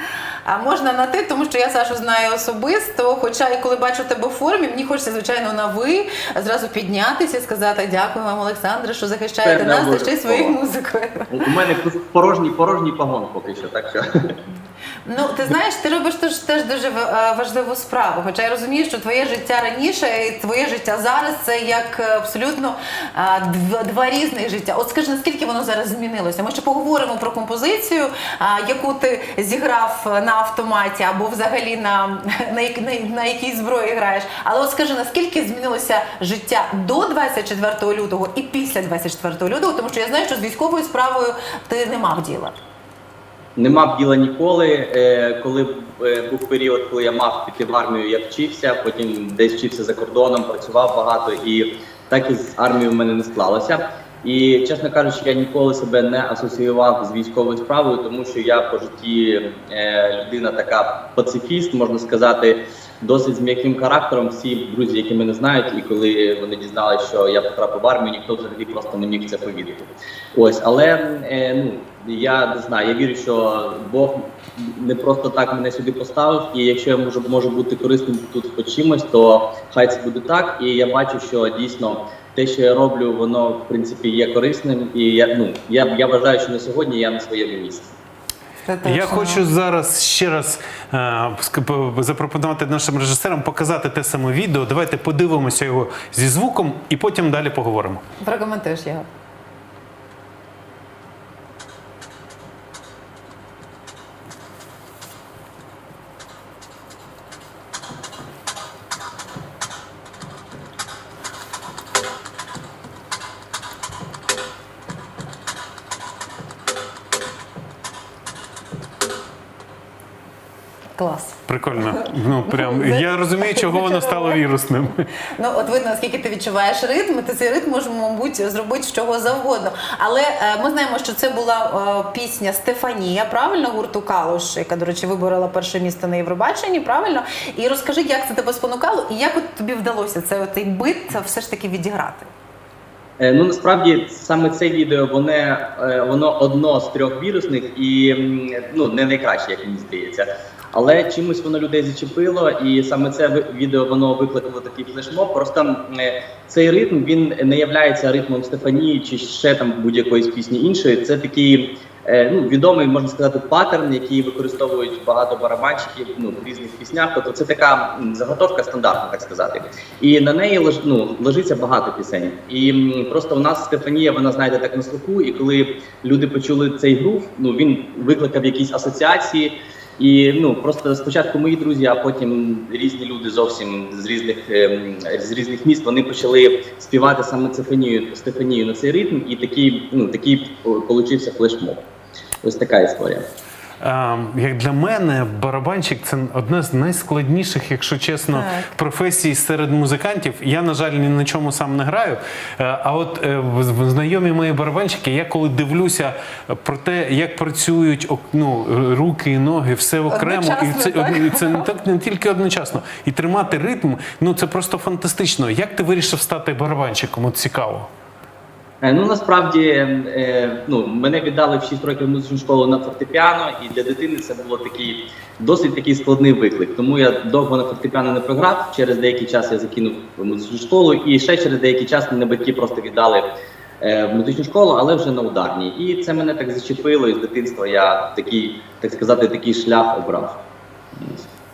А можна на ти, тому що я Сашу знаю особисто. Хоча і коли бачу тебе в формі, мені хочеться звичайно на ви зразу піднятися і сказати дякую вам, Олександре, що захищаєте Це нас та ще й своєю музикою. У мене порожній порожній погон поки що, так що. Ну, ти знаєш, ти робиш теж, теж дуже е, важливу справу. Хоча я розумію, що твоє життя раніше і твоє життя зараз це як е, абсолютно е, два, два різних життя. От скажи, наскільки воно зараз змінилося? Ми ще поговоримо про композицію, яку ти зіграв на автоматі або взагалі на, на, на, на якій зброї граєш. Але от скажи, наскільки змінилося життя до 24 лютого і після 24 лютого, тому що я знаю, що з військовою справою ти не мав діла. Не мав діла ніколи. Е, Коли е, був період, коли я мав піти в армію, я вчився, потім десь вчився за кордоном, працював багато, і так і з армією в мене не склалося. І чесно кажучи, я ніколи себе не асоціював з військовою справою, тому що я по житті е, людина така пацифіст, можна сказати, досить з м'яким характером. Всі друзі, які мене знають, і коли вони дізналися, що я потрапив в армію, ніхто взагалі просто не міг це повірити. Ось, але ну я не знаю, я вірю, що Бог не просто так мене сюди поставив, і якщо я можу можу бути корисним тут хоч чимось, то хай це буде так. І я бачу, що дійсно те, що я роблю, воно в принципі є корисним. І я ну я, я вважаю, що на сьогодні я на своєму місці. Це Я хочу зараз ще раз е, запропонувати нашим режисерам показати те саме відео. Давайте подивимося його зі звуком і потім далі поговоримо. Прокоментуєш його. Клас. Прикольно. Ну прям я розумію, чого воно стало вірусним. Ну, от видно, наскільки ти відчуваєш ритм, і ти цей ритм можеш, мабуть, зробити з чого завгодно. Але е, ми знаємо, що це була е, пісня Стефанія, правильно, гурту Калуш, яка, до речі, виборола перше місце на Євробаченні, правильно? І розкажи, як це тебе спонукало, і як от тобі вдалося цей цей бит все ж таки відіграти. Е, Ну насправді саме це відео воно, е, воно одно з трьох вірусних і ну не найкраще, як мені здається. Але чимось воно людей зачепило, і саме це відео воно викликало такий флешмоб. Просто е, цей ритм він не являється ритмом Стефанії чи ще там будь-якоїсь пісні іншої. Це такий е, ну, відомий, можна сказати, паттерн, який використовують багато барабанщиків ну, в різних піснях. Тобто це така заготовка стандартна, так сказати. І на неї ну, лежиться багато пісень. І просто у нас Стефанія, вона знаєте, так на слуху. І коли люди почули цей грув, ну він викликав якісь асоціації. І ну просто спочатку мої друзі, а потім різні люди зовсім з різних ем, з різних міст вони почали співати саме Стефанію Стефанію на цей ритм, і такий, ну такий получився флешмоб. Ось така історія. Е, Як для мене, барабанщик це одна з найскладніших, якщо чесно, Так. професій серед музикантів. Я, на жаль, ні на чому сам не граю. Е, А от е, знайомі мої барабанщики, я коли дивлюся про те, як працюють ну, руки і ноги, все окремо, і це, так? і це не так не тільки одночасно. І тримати ритм, ну це просто фантастично. Як ти вирішив стати барабанщиком? От цікаво. Е, Ну насправді е, ну, мене віддали в 6 років музичну школу на фортепіано, і для дитини це було такий досить такий складний виклик. Тому я довго на фортепіано не програв. Через деякий час я закинув музичну школу, і ще через деякий час мене батьки просто віддали е, в музичну школу, але вже на ударній. І це мене так зачепило, і з дитинства я такий, так сказати, такий шлях обрав.